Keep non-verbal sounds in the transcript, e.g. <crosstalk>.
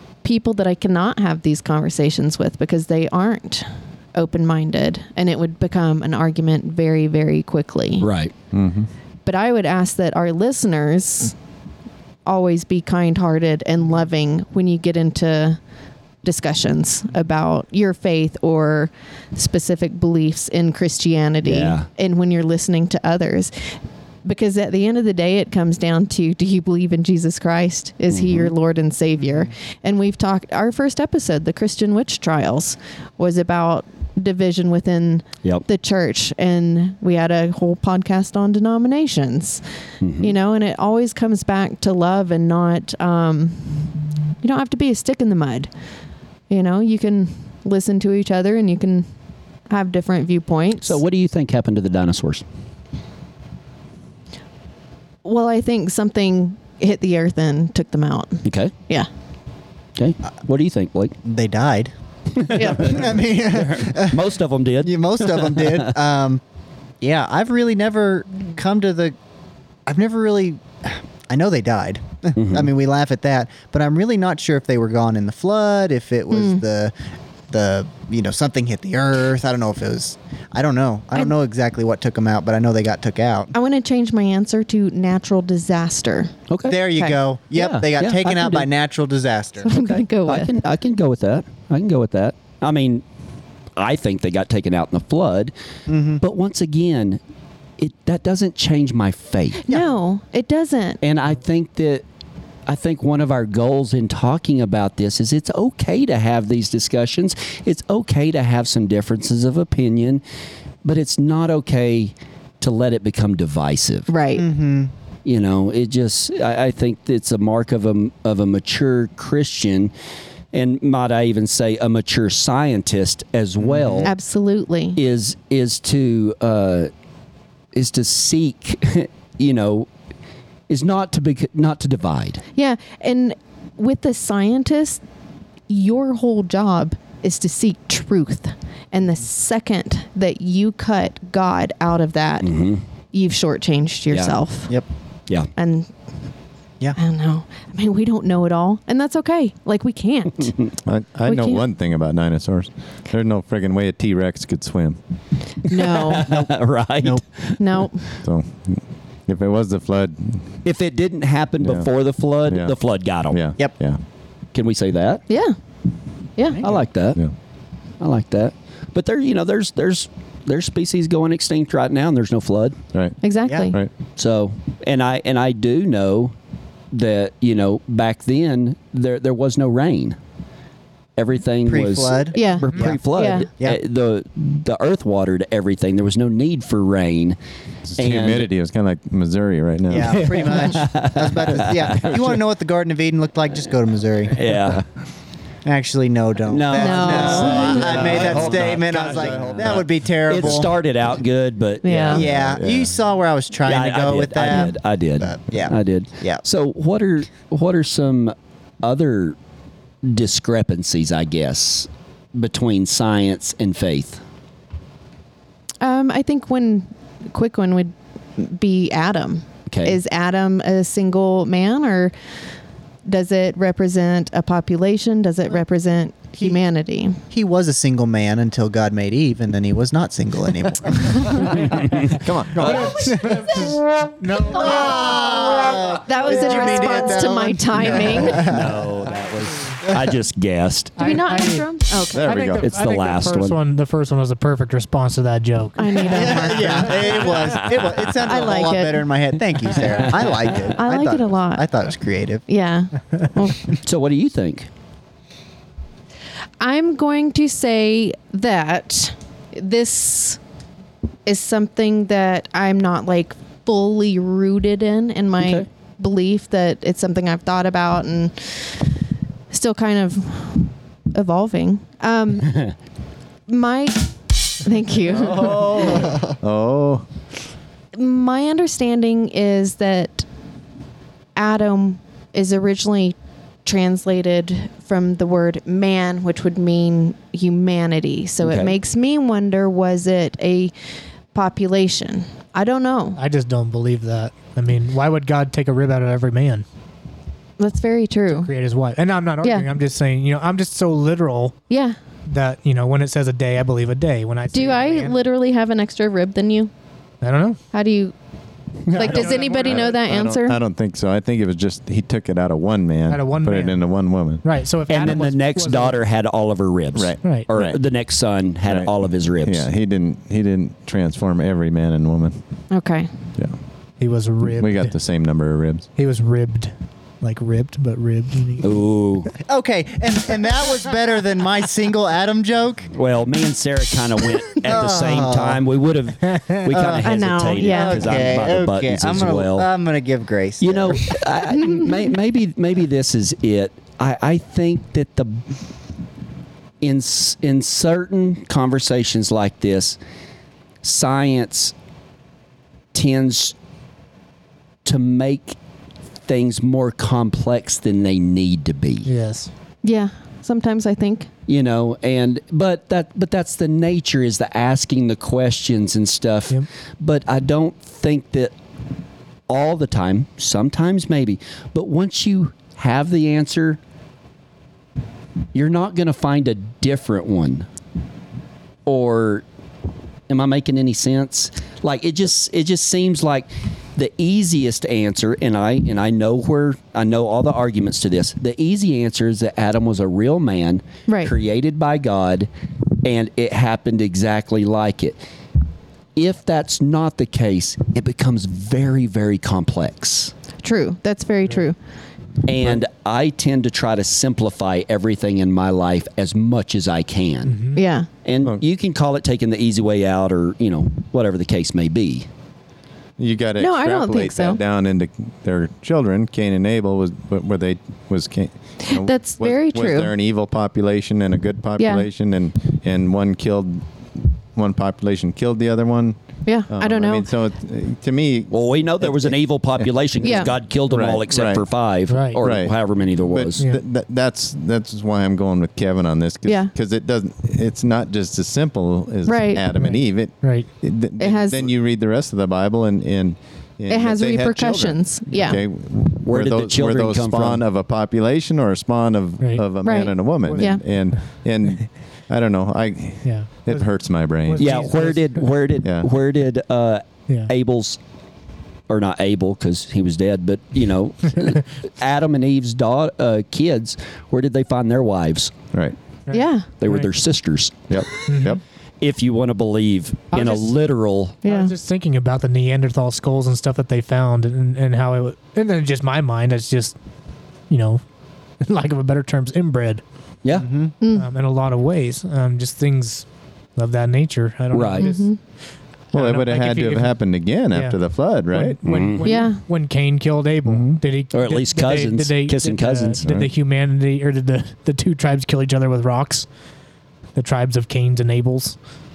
people that I cannot have these conversations with because they aren't open-minded and it would become an argument very very quickly Right. Mm-hmm. but I would ask that our listeners always be kind hearted and loving when you get into discussions about your faith or specific beliefs in Christianity Yeah. and when you're listening to others. Because at the end of the day, it comes down to do you believe in Jesus Christ? Is he your Lord and Savior? And we've talked, our first episode, the Christian Witch Trials, was about division within Yep. the church and we had a whole podcast on denominations Mm-hmm. you know and it always comes back to love and not um, you don't have to be a stick in the mud you know you can listen to each other and you can have different viewpoints So what do you think happened to the dinosaurs? well i think something hit the earth and took them out <laughs> Okay. yeah <laughs> Okay. What do you think, Blake? They died. yeah. I mean, Most of them did. <laughs> Yeah, most of them did. Um, yeah, I've really never come to the. I've never really. I know they died. I mean, we laugh at that, but I'm really not sure if they were gone in the flood, if it was the, the you know something hit the earth. I don't know if it was. I don't know. I don't I- know exactly what took them out, but I know they got took out. I want to change my answer to natural disaster. <laughs> Oh, Okay. There you Okay. go. Yep, Yeah, they got yeah, I taken can out by do- natural disaster. I'm gonna go I with. can I can go with that. I can go with that. I mean, I think they got taken out in the flood, Mm-hmm. but once again, it that doesn't change my faith. No, it doesn't. And I think that I think one of our goals in talking about this is it's okay to have these discussions. It's okay to have some differences of opinion, but it's not okay to let it become divisive. Right. You know, it just I, I think it's a mark of a of a mature Christian. And might I even say a mature scientist as well? Absolutely. is is to uh, is to seek, <laughs> you know, is not to be not to divide. Yeah, and with the scientist, your whole job is to seek truth. And the second that you cut God out of that, Mm. Mm-hmm. you've shortchanged yourself. Yep. Yeah, And Yeah. I don't know. I mean, we don't know it all, and that's okay. Like we can't. I, I We know can't- one thing about dinosaurs. There's no friggin' way a T Rex could swim. no, <laughs> right. no. So if it was the flood, If it didn't happen Yeah. before the flood, Yeah. the flood got them. yeah. Yep. Yeah. Can we say that? Yeah, yeah. I like that. Yeah. I like that. But there, you know, there's there's there's species going extinct right now, and there's no flood. Right. Exactly. Right. So, and I and I do know that you know back then there there was no rain. Everything Pre-flood? was Yeah. pre- pre-flood. Yeah. Uh, The the earth watered everything. There was no need for rain. It's And- humidity. It's kind of like Missouri right now. <laughs> Yeah, pretty much. I was about to, yeah. <laughs> If you want to know what the Garden of Eden looked like, just go to Missouri. <laughs> Yeah. Actually, no, don't. No. That's- No. I, I made I hope that not. statement. I was Gosh, I hope like, not. that would be it terrible. started out good, but Yeah. yeah. Yeah, Yeah. you saw where I was trying to I- go I did, with that. I did. I did. But, yeah. I did. Yeah. So what are what are some other discrepancies, I guess, between science and faith? Um, I think one quick one would be Adam. Okay. Is Adam a single man or does it represent a population? Does it represent humanity? He was a single man until God made Eve, and then he was not single anymore. Come on. No, That was in Ah. you mean to hit response that to my one? timing. <laughs> <laughs> no, that was I just guessed. Do we not I- have I- drums? Okay. There we go. It's the last first one. The first one was a perfect response to that joke. I need a marker. <laughs> <laughs> yeah, it was. It was. It sounded I a whole like lot it. better in my head. Thank you, Sarah. <laughs> I liked it. I like thought it a lot. I thought it was creative. Yeah. Well, So what do you think? I'm going to say that this is something that I'm not like fully rooted in in my Okay. belief that it's something I've thought about and still kind of evolving. Um my thank you. Oh. My understanding is that Adam is originally translated from the word man, which would mean humanity. So Okay. it makes me wonder was it a population? I don't know. I just don't believe that. I mean, why would God take a rib out of every man, That's very true. create his wife? And I'm not Yeah. arguing. I'm just saying, you know, I'm just so literal Yeah. that you know when it says a day, I believe a day. When I say Do a I man, literally have an extra rib than you? I don't know. How do you like does anybody know that I don't- answer? I don't think so. I think it was just he took it out of one man, Out of one put man. it into one woman. Right. So if And Adam then was- the next was- daughter had all of her ribs. Right. Right. Or Right. the next son had Right. all of his ribs. Yeah, he didn't. He didn't transform every man and woman. Okay. Yeah, he was ribbed. we got the same number of ribs. He was ribbed, like ripped, but ribbed. Oh. Ooh. Okay, and and that was better than my single Adam joke. Well, me and Sarah kind of went at <laughs> the same time. We would have, we kind of I hesitated know, yeah. because I'm by the buttons I'm as gonna, well. um, I'm gonna give grace. You know, I, <laughs> I- may, maybe maybe this is it. I, I think that the in s- in certain conversations like this, science tends to make things more complex than they need to be. Yes. Yeah. Sometimes I think. you know and but that but that's the nature is the asking the questions and stuff Yep. but i don't think that all the time sometimes maybe but once you have the answer you're not going to find a different one or am i making any sense like it just it just seems like the easiest answer and i and i know where i know all the arguments to this the easy answer is that adam was a real man Right. created by god and it happened exactly like it if that's not the case it becomes very very complex True. That's very true. and i tend to try to simplify everything in my life as much as i can Yeah. and Oh. you can call it taking the easy way out or, you know, whatever the case may be. You got to No, I extrapolate don't think so. that down into their children. Cain and Abel was but were they was Cain. you know, That's was- very true. Was there an evil population and a good population, and and one killed one population killed the other one? Yeah. I Um, don't know. I mean, so it, to me, Well, we know there was an evil population because Yeah. God killed them Right, all except right. for five Right. or Right. however many there but was. Yeah. th- th- that's that's why I'm going with Kevin on this. Cause, Yeah. 'cause it doesn't. It's not just as simple as Right. Adam and Right. Eve. It, Right. it, th- It has- Then you read the rest of the Bible and and. and It has they had children. repercussions. Yeah. Okay. Where did the children were those come spawn from? of a population or a spawn of, Right. of a man Right. and a woman? Yeah. And, <laughs> and and I don't know. I Yeah. it hurts my brain. was- Yeah, Jesus. where did where did Yeah. where did uh, Yeah. Abel's or not Abel because he was dead, but you <laughs> know, Adam and Eve's da- uh, kids, where did they find their wives? Right. Right. Yeah. They were Right. their sisters, Yep. Mm-hmm. yep. if you want to believe I in a just- literal. I Yeah. was just thinking about the Neanderthal skulls and stuff that they found, and, and how it, wa- and then just my mind, it's just, you know, <laughs> lack of a better terms, inbred Yeah, Hmm. um, in a lot of ways. Um, just things of that nature. I don't Right. know. It's- Mm-hmm. Well, I it don't would know, have like, had if you- to if have you- happened again Yeah. after the flood, right? When, when, when, Yeah. When Cain killed Abel, did he? Mm-hmm. Or at did- least did they- cousins, kissing uh, cousins. Right. did the humanity or did the the two tribes kill each other with rocks? The tribes of Cain's and Abel's.